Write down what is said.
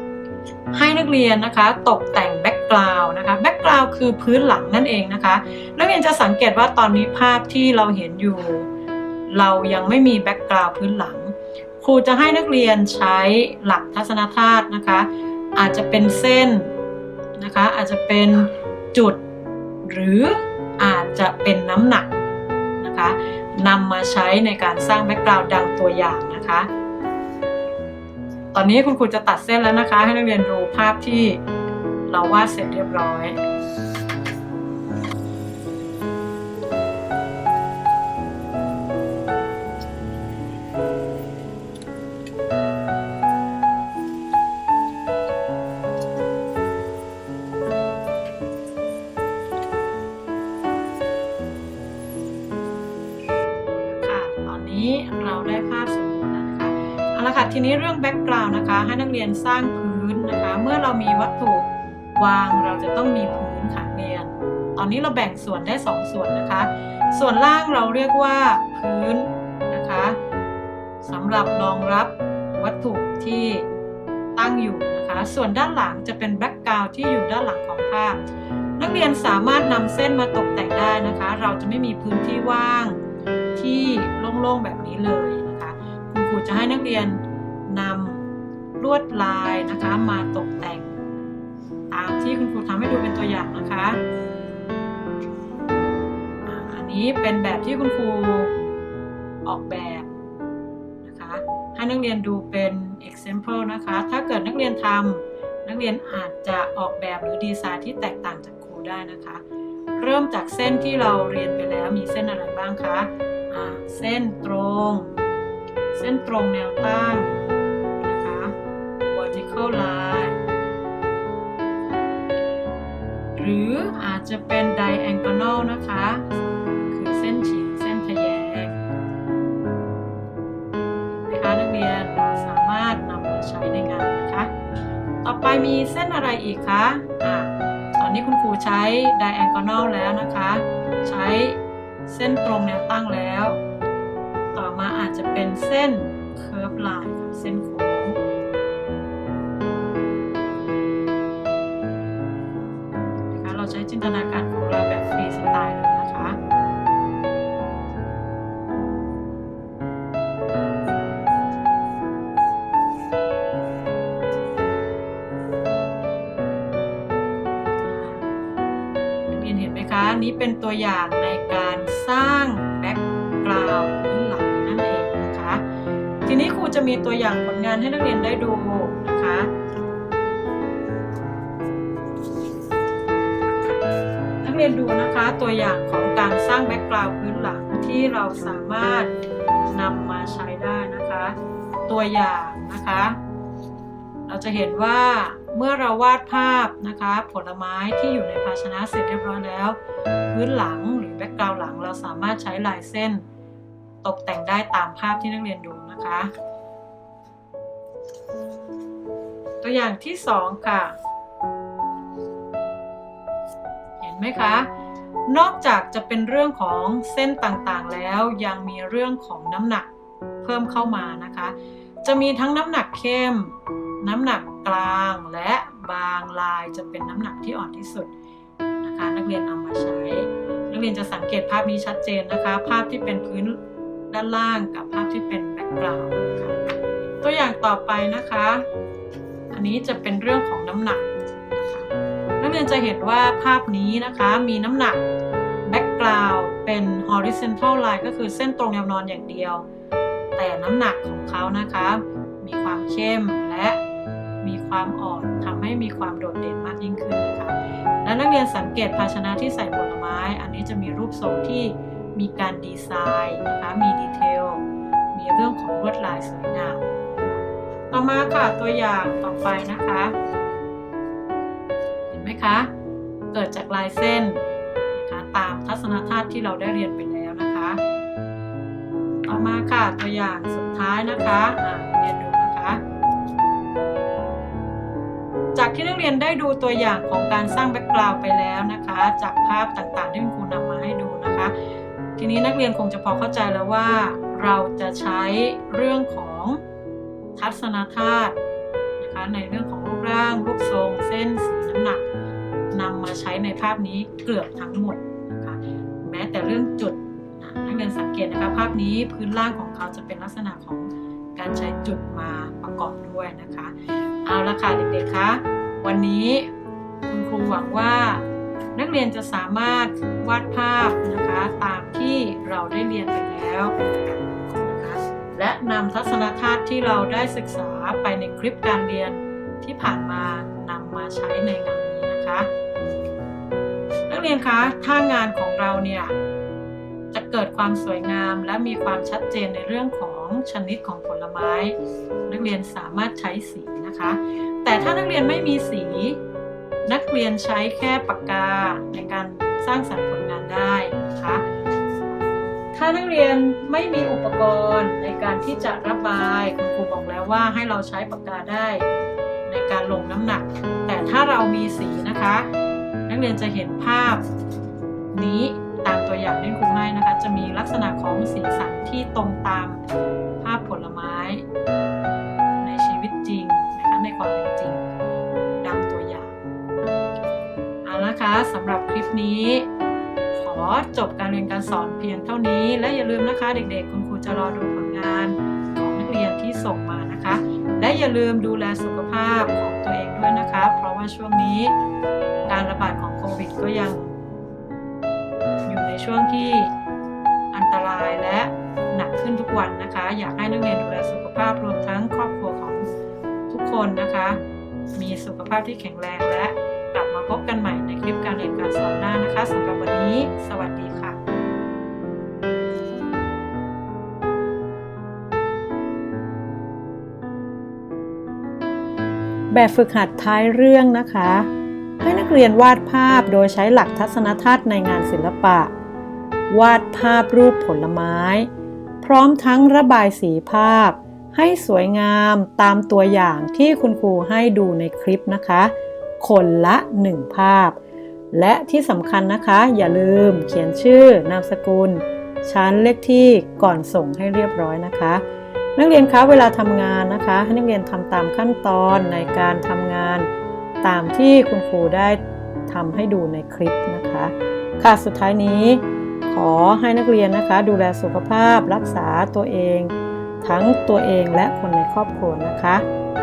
ให้นักเรียนนะคะ ตกแต่งแบ็กกราวน์นะคะแบ็กกราวน์คือพื้นหลังนั่นเองนะคะนักเรียนจะสังเกตว่าตอนนี้ภาพที่เราเห็นอยู่ เรายังไม่มีแบ็กกราวน์พื้นหลังครูจะให้นักเรียนใช้หลักทัศนธาตุนะคะ อาจจะเป็นเส้นนะคะอาจจะเป็นจุดหรืออาจจะเป็นน้ำหนักนะคะนำมาใช้ในการสร้างแบ็กกราวด์ดังตัวอย่างนะคะ ตอนนี้คุณครูจะตัดเส้นแล้วนะคะ ให้นักเรียนดูภาพที่เราวาดเสร็จเรียบร้อย ให้นักเรียนสร้างพื้นนะคะ เมื่อเรามีวัตถุวางเราจะต้องมีพื้นค่ะเรียน ตอนนี้เราแบ่งส่วนได้ 2 ส่วนนะคะ ส่วนล่างเราเรียกว่าพื้นนะคะสำหรับรองรับวัตถุที่ตั้งอยู่นะคะ ส่วนด้านหลังจะเป็นแบ็กกราวด์ที่อยู่ด้านหลังของภาพ นักเรียนสามารถนำเส้นมาตกแต่งได้นะคะ เราจะไม่มีพื้นที่ว่างที่โล่งๆแบบนี้เลยนะคะ คุณครูจะให้นักเรียนนำ ลวดลายนะคะมาตกแต่ง ตามที่คุณครูทำให้ดูเป็นตัวอย่างนะคะอันนี้เป็นแบบที่คุณครูออกแบบนะคะให้นักเรียนดูเป็น example นะคะ ถ้าเกิดนักเรียนทำนักเรียนอาจจะออกแบบหรือดีไซน์ที่แตกต่างจากครูได้นะคะ เริ่มจากเส้นที่เราเรียนไปแล้วมีเส้นอะไรบ้างคะอ่าเส้นตรง เส้นตรงแนวตั้ง vertical line หรืออาจจะเป็น diagonal นะคะ คือเส้นเฉียงเส้นทะแยงนะคะนักเรียนเราสามารถนำมาใช้ในงานนะคะ ต่อไปมีเส้นอะไรอีกคะอะตอนนี้คุณครูใช้ diagonal แล้วนะคะ ใช้เส้นตรงแนวตั้งแล้ว ต่อมาอาจจะเป็นเส้น curve line เส้นโค้ง เป็นตัวอย่างในการสร้างแบ็กกราวด์พื้นหลังนั่นเองนะคะ ทีนี้ครูจะมีตัวอย่างผลงานให้นักเรียนได้ดูนะคะนักเรียนดูนะคะตัวอย่างของการสร้างแบ็กกราวด์พื้นหลังที่เราสามารถนำมาใช้ได้นะคะ ตัวอย่างนะคะ เราจะเห็นว่าเมื่อเราวาดภาพนะคะ ผลไม้ที่อยู่ในภาชนะเสร็จเรียบร้อยแล้ว พื้นหลังหรือแบ็กกราวด์หลัง เราสามารถใช้ลายเส้นตกแต่งได้ตามภาพที่นักเรียนดูนะคะ ตัวอย่างที่สองค่ะ เห็นไหมคะ นอกจากจะเป็นเรื่องของเส้นต่างๆแล้วยังมีเรื่องของน้ำหนักเพิ่มเข้ามานะคะ จะมีทั้งน้ำหนักเข้ม น้ำหนักกลางและบางลายจะเป็นน้ำหนักที่อ่อนที่สุด นะคะ นักเรียนเอามาใช้ นักเรียนจะสังเกตภาพนี้ชัดเจนนะคะ ภาพที่เป็นพื้นด้านล่างกับภาพที่เป็นแบ็กกราวด์นะคะตัวอย่างต่อไปนะคะ อันนี้จะเป็นเรื่องของน้ำหนักนะคะนักเรียนจะเห็นว่าภาพนี้นะคะมีน้ำหนักแบ็กกราวด์เป็น horizontal line ก็คือเส้นตรงแนวนอนอย่างเดียว แต่น้ำหนักของเขานะคะ มีความเข้มและมีความอ่อนทำให้มีความโดดเด่นมากยิ่งขึ้น รียนสังเกตภาชนะที่ใส่ผลไม้ อันนี้จะมีรูปทรงที่มีการดีไซน์นะคะมีดีเทลมีเรื่องของลวดลายสวยงามต่อมาค่ะตัวอย่างต่อไปนะคะ เห็นไหมคะ เกิดจากลายเส้นนะคะตามทัศนธาตุที่เราได้เรียนไปแล้วนะคะ ต่อมาค่ะตัวอย่างสุดท้ายนะคะ ที่นักเรียนได้ดูตัวอย่างของการสร้างแบ็กกราวด์ไปแล้วนะคะ จากภาพต่างๆที่คุณครูนำมาให้ดูนะคะ ทีนี้นักเรียนคงจะพอเข้าใจแล้วว่า เราจะใช้เรื่องของทัศนธาตุนะคะในเรื่องของรูปร่าง รูปทรง เส้นสีน้ำหนักนำมาใช้ในภาพนี้เกือบทั้งหมดนะคะแม้แต่เรื่องจุดนะนักเรียนสังเกตนะคะภาพนี้พื้นล่างของเขาจะเป็นลักษณะของการใช้จุดมาประกอบด้วยนะคะ เอาละค่ะเด็กๆคะ วันนี้คุณครูหวังว่า นักเรียนจะสามารถวาดภาพนะคะตามที่เราได้เรียนไปแล้วนะคะและนำทัศนธาตุที่เราได้ศึกษาไปในคลิปการเรียนที่ผ่านมานำมาใช้ในงานนี้นะคะ นักเรียนคะถ้างานของเราเนี่ยจะเกิดความสวยงามและมีความชัดเจนในเรื่องของชนิดของผลไม้ นักเรียนสามารถใช้สีนะคะ แต่ถ้านักเรียนไม่มีสี นักเรียนใช้แค่ปากกาในการสร้างสรรค์ผลงานได้นะคะถ้านักเรียนไม่มีอุปกรณ์ในการที่จะระบายคุณครูบอกแล้วว่าให้เราใช้ปากกาได้ในการลงน้ำหนัก แต่ถ้าเรามีสีนะคะ นักเรียนจะเห็นภาพนี้ตามตัวอย่างที่ครูให้นะคะ จะมีลักษณะของสีสันที่ตรงตามภาพผลำหรับคลิปนี้ ขอจบการเรียนการสอนเพียงเท่านี้ และอย่าลืมนะคะเด็กๆ คุณครูจะรอดูผลงานของนักเรียนที่ส่งมานะคะ และอย่าลืมดูแลสุขภาพของตัวเองด้วยนะคะ เพราะว่าช่วงนี้การระบาดของโควิดก็ยัง อยู่ในช่วงที่อันตรายและหนักขึ้นทุกวันนะคะ อยากให้นักเรียนดูแลสุขภาพรวมทั้งครอบครัวของทุกคนนะคะ มีสุขภาพที่แข็งแรงและกลับมาพบกันใหม่ ลิปการเรียนการสอนหน้านะคะสำหรับวันนี้ สวัสดีค่ะแบบฝึกหัดท้ายเรื่องนะคะ ให้นักเรียนวาดภาพโดยใช้หลักทัศนทัศน์ในงานศิลปะ วาดภาพรูปผลไม้ พร้อมทั้งระบายสีภาพ ให้สวยงามตามตัวอย่างที่คุณครูให้ดูในคลิปนะคะ คนละ1ภาพ และที่สำคัญนะคะ อย่าลืมเขียนชื่อนามสกุล ชั้นเลขที่ก่อนส่งให้เรียบร้อยนะคะ นักเรียนคะเวลาทำงานนะคะ ให้นักเรียนทำตามขั้นตอนในการทำงาน ตามที่คุณครูได้ทำให้ดูในคลิปนะคะ ค่ะสุดท้ายนี้ ขอให้นักเรียนนะคะ ดูแลสุขภาพรักษาตัวเอง ทั้งตัวเองและคนในครอบครัวนะคะ